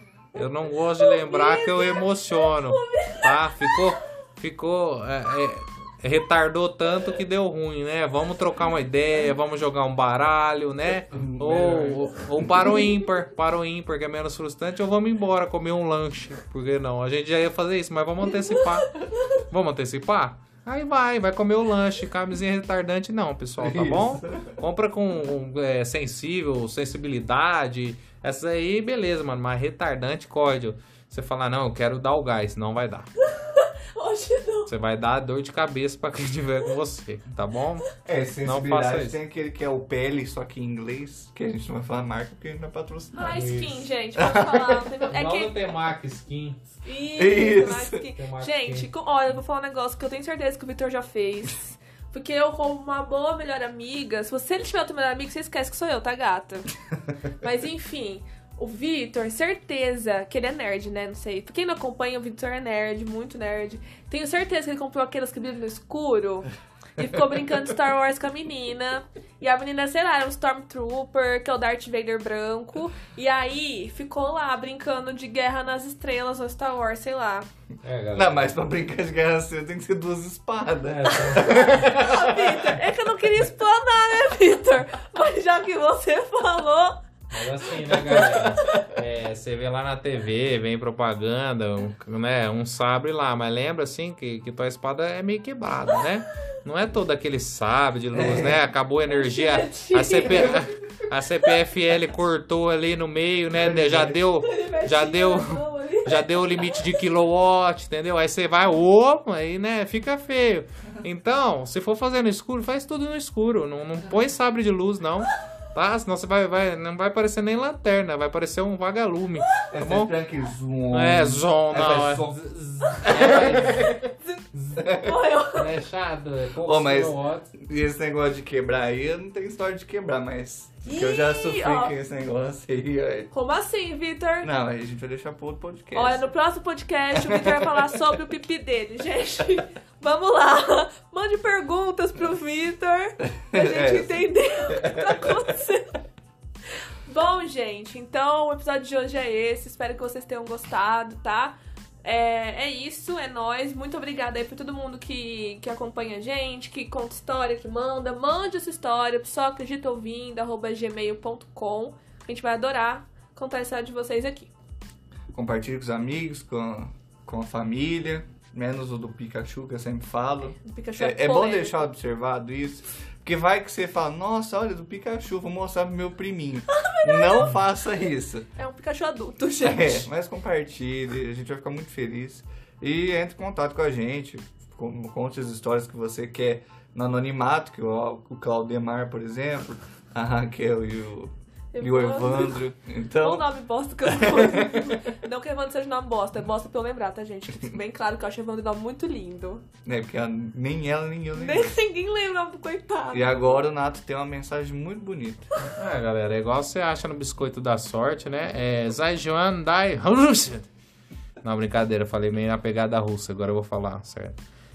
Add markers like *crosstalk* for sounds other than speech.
Eu não *laughs* gosto de lembrar que eu emociono, tá? Ficou, ficou, é, é, retardou tanto que deu ruim, né? Vamos trocar uma ideia, vamos jogar um baralho, né? Ou, ou para o ímpar, para o ímpar, que é menos frustrante, ou vamos embora comer um lanche. Por que não? A gente já ia fazer isso, mas vamos antecipar. Vamos antecipar? Aí vai, vai comer o lanche, camisinha retardante não, pessoal, tá bom? Compra com é, sensível, sensibilidade, essa aí, beleza, mano, mas retardante, código. Você falar, não, eu quero dar o gás, não vai dar. *laughs* Hoje não. Você vai dar dor de cabeça pra quem estiver com você, tá bom? É, Não faça sensibilidade isso. tem aquele que é o pele, só que em inglês, que a gente não vai falar marca porque a gente não é patrocinado. Ah, skin, gente, pode falar. não tem- *laughs* É que... Temac Skin. Isso, Isso. mais que- Tem mais Gente, com- olha, eu vou falar um negócio que eu tenho certeza que o Vitor já fez. Porque eu, como uma boa melhor amiga, se você ele tiver outro melhor amigo, você esquece que sou eu, tá, gata? *laughs* Mas enfim, o Vitor, certeza que ele é nerd, né? Não sei. Pra quem não acompanha, o Vitor é nerd, muito nerd. Tenho certeza que ele comprou aqueles que brilham no escuro. E ficou brincando de Star Wars com a menina. E a menina, sei lá, era um Stormtrooper, que é o Darth Vader branco. E aí, ficou lá brincando de Guerra nas Estrelas no Star Wars, sei lá. É. Não, mas pra brincar de guerra cedo tem que ser duas espadas. É, *laughs* Ah, Vitor, é que eu não queria explanar, né, Vitor? Mas já que você falou. Mas assim, né, galera? É, você vê lá na TV, vem propaganda, um, né, um sabre lá, mas lembra assim que, que tua espada é meio quebrada, né? Não é todo aquele sabre de luz, né? Acabou a energia, *laughs* a, CP, a, a CPFL cortou ali no meio, né? Já deu, já deu, já deu o limite de kilowatt, entendeu? Aí você vai, opa, aí, né, fica feio. Então, se for fazer no escuro, faz tudo no escuro. Não, não põe sabre de luz, não. Tá? Senão você vai, vai, não vai parecer nem lanterna, vai parecer um vagalume. Tá É bom? sempre aquele zoom. É, zon, Aí não. É, som. Morreu. é chato, é Ô, mas e esse negócio de quebrar aí, eu não tenho história de quebrar, mas. Porque eu já sofri ó. com esse negócio aí. Como assim, Vitor? Não, aí a gente vai deixar pro outro podcast. Olha, no próximo podcast o Vitor vai falar sobre o pipi dele, gente. *laughs* Vamos lá. Mande perguntas pro Vitor pra *laughs* gente É. entender o que tá acontecendo. Bom, gente, então o episódio de hoje é esse. Espero que vocês tenham gostado, tá? É, é isso, é nóis. Muito obrigada aí por todo mundo que, que acompanha a gente, que conta história, que manda. Mande essa história, só acredita ouvindo, arroba gmail.com. A gente vai adorar contar a história de vocês aqui. Compartilhe com os amigos, com, com a família. Menos o do Pikachu, que eu sempre falo. O Pikachu É, é bom deixar observado isso. Porque vai que você fala, nossa, olha, do Pikachu, vou mostrar pro meu priminho. *laughs* Não faça isso. É um Pikachu adulto, *laughs* É, gente. mas compartilhe, a gente vai ficar muito feliz. E entre em contato com a gente, conte as histórias que você quer no anonimato, que o, o Claudemar, por exemplo, *laughs* a Raquel e o, e o Evandro. *laughs* Então, o nome bosta que eu escolho? *laughs* Não que Evandro seja nome bosta, é bosta pra eu lembrar, tá, gente? Bem claro que eu acho Evandro um nome muito lindo. né, porque ela- nem ela, nem eu, nem Nem ninguém lembra o nome do coitado. E agora o Nato tem uma mensagem muito bonita. É, galera, é igual você acha no biscoito da sorte, né? É Zaijuan Dai Não, brincadeira, falei meio na pegada russa, agora eu vou falar, certo?